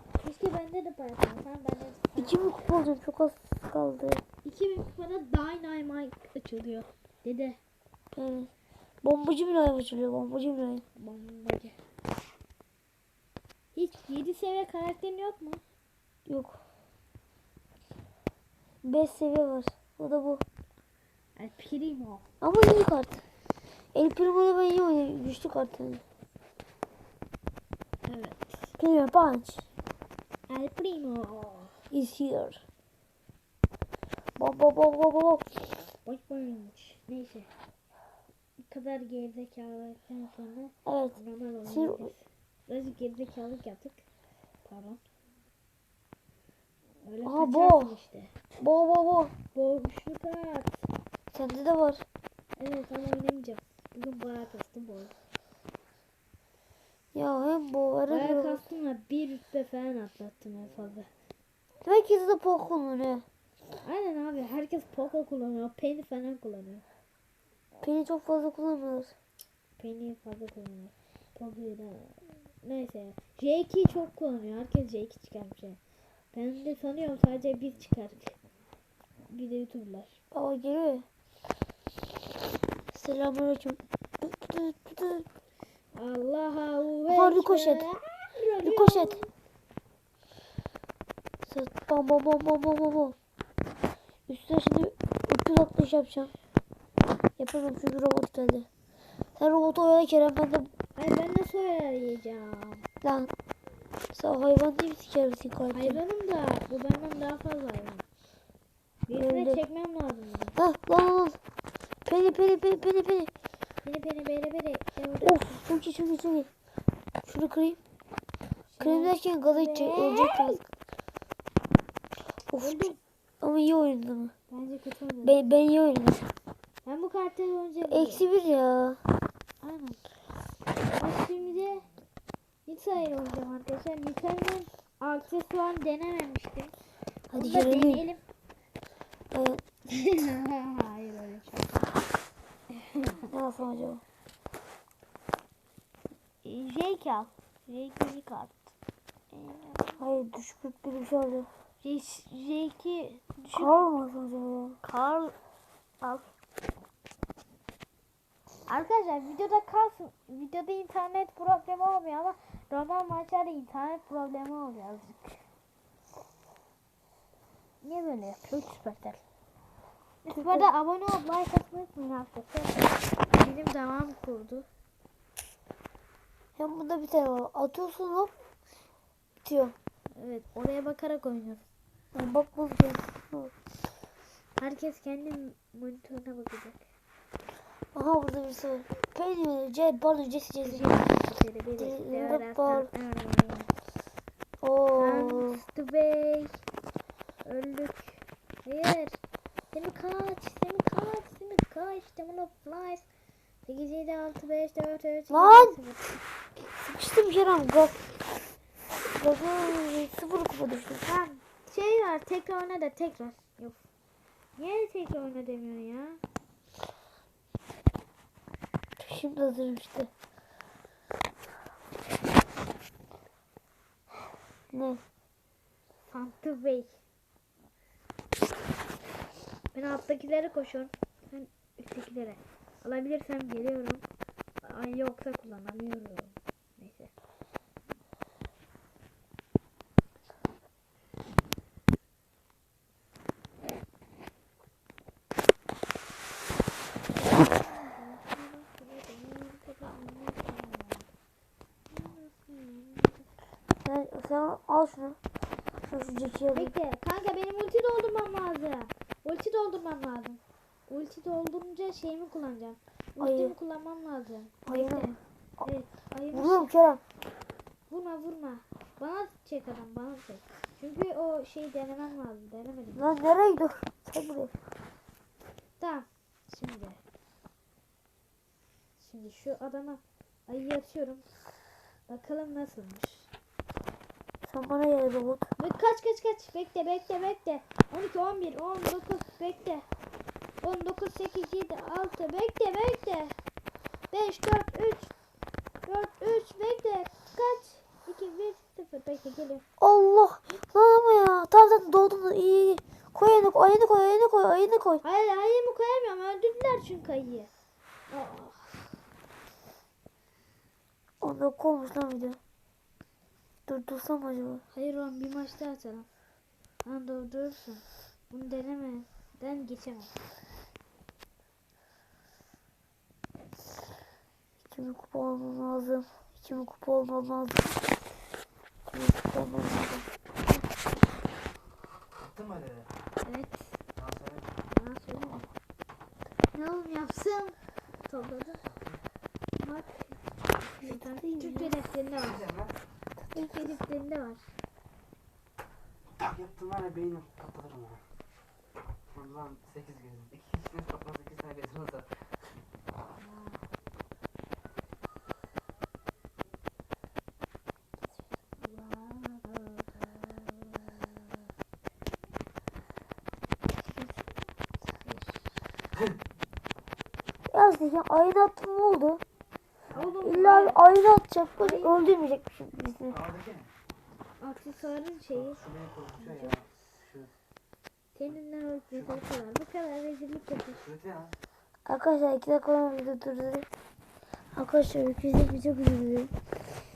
Keşke bende de Piper. Sen bende de 2000 kupa olacağım. Çok az kaldı. 2000 kupada Dynamite açılıyor. Dede. Yani. Bombacı bile açılıyor. Bombacı bile. Bombacı. Hiç 7 seviye karakterin yok mu? Yok. 5 seviye var. O da bu. El Primo. Ama iyi kart. El Primo'da ben iyi oynuyorum. Güçlü kart yani. Evet. Primo Punch El Primo. is here. Bom bom bom bom bom. Boş boyunmuş. Neyse. Bu kadar gerizekalıktan sonra Evet. normal Sinir- Birazcık gerizekalılık yaptık. Pardon. Öyle Aha, bu. işte. Bo bo bo. Boğuşlu kart. Sende de var. Evet ama oynamayacağım. Bugün bayağı kastım bu arada. Ya hem bu var Bayağı kastım da bir rütbe falan atlattım en fazla. Herkes de Pokemon ne? Aynen abi herkes Poco kullanıyor. Penny falan kullanıyor. Beni çok fazla kullanmıyorlar. Penny fazla kullanıyor. Poco'yu da neyse. J2'yi çok kullanıyor. Herkes J2 çıkarmış. Ben de sanıyorum sadece biz çıkardık. Bir de YouTuber'lar. Baba geliyor. Selamünaleyküm. Allah'a Aha, rikoşet. Rikoşet. Sırt- bam bam bam bam bam bam. Üstüne şimdi 300 atlayış yapacağım. Yapamam çünkü robot geldi. Sen robotu oyala Kerem ben de Ay ben nasıl oynayacağım? lan. Sen hayvan değil misin Kerem sen katil? Hayvanım da bu benden daha fazla hayvan. Birisine Öldü. çekmem lazım. Hah lan lan. Peni peni peni peni peni. Beni beni beni beni. Of çok iyi çok iyi çok iyi. Şunu kırayım. Kırayım derken gaza içecek ölecek biraz. Of Öldüm. ama iyi oynadı mı? Bence kötü oynadım. Ben, ben iyi oynadım. Ben bu kartı önce... Eksi bir ya. Aynen. Şimdi Nita'yı oynayacağım arkadaşlar. Nita'nın aksesuarını denememiştim. Hadi Onu da girelim. deneyelim. Evet, Hayır öyle şey. ne yapsam acaba? Jake al. Jake iyi kart. Hayır düşük bir şey oldu. Jake'i düşük. Kar mı acaba? Karl al. Arkadaşlar videoda kalsın. Videoda internet problemi olmuyor ama normal maçlarda internet problemi oluyor azıcık. Niye böyle yapıyor Süpertel? Arada abone olup like atmayı unutmayın arkadaşlar. Benim devam kurdu. Hem bunda bir tane var. Atıyorsun hop bitiyor. Evet oraya bakarak oynuyoruz. Bak bitiyor. Herkes kendi monitörüne bakacak. Aha burada birisi var. Penny, C, pardon Jesse Jesse. Oo. Bey. Öldük. Hayır. Semi kaç. Semi kaç. Semi kaç. Stamina flies. 8, 7, 6, 5, 4, 3, Lan! Sıkıştım Kerem. Gaz. Gazı sıfır kupa düştüm. Tamam. Şey var. Tekrar oyna da tekrar. Yok. Niye tekrar oyna demiyorsun ya? Şimdi hazırım işte. Ne? Hamster Bey. Ben alttakilere koşuyorum. Sen üsttekilere. Alabilirsem geliyorum. Ay yoksa kullanamıyorum. Neyse. Sen, sen al şunu. Şu şu Jack'i alayım. Bekle. Kanka benim ulti doldurmam lazım. Ulti doldurmam lazım. Ulti doldurunca şeyimi kullanacağım. Ayı. Ultimi kullanmam lazım. Ayı Bekle. Evet. Ayı Vuruyorum Kerem. Vurma vurma. Bana çek adam bana çek. Çünkü o şeyi denemem lazım. Denemedim. Lan nereye gidiyor? Sen buraya. Tamam. Şimdi. Şimdi şu adama ayı atıyorum. Bakalım nasılmış. Sen bana gel robot. Kaç kaç kaç. Bekle bekle bekle. 12 11 19 bekle. 19 8 7 6 bekle bekle. 5 4 3 4 3 bekle. Kaç? 2 1 0 bekle geliyor. Allah. Lan ama ya. Tamam doğdum da iyi iyi. Koy ayını koy ayını koy ayını koy ayını koy. Hayır ayımı koyamıyorum. Öldürdüler çünkü ayıyı. Aa, Onda koymuş lan dursam acaba. Hayır oğlum bir maç daha atalım. Lan durdurursun. Bunu denemeden geçemem. 2000 kupa olmam lazım. 2000 kupa olmam lazım. 2000 kupa olmam lazım. Yaptın mı öyle? Evet. Daha söyle. Bana söyleme. Ne oğlum yapsam? Topladım. Bak. Zaten Türk defterinde var. Türk defterinde var. Ya beynim kapatırım ha. Ulan 8 gözüm. 2 kişinin toplam 8 tane gözüm olsa. Ya Zeki ayını attım İlla ayını atacak. Ağdaki ne? aksesuarın şeyi kendinden çalışıyorlar. Bu kadar rezillik yapıyor. Arkadaşlar iki dakika sonra video durdurayım. Arkadaşlar ülkesi bir çok üzüldüm.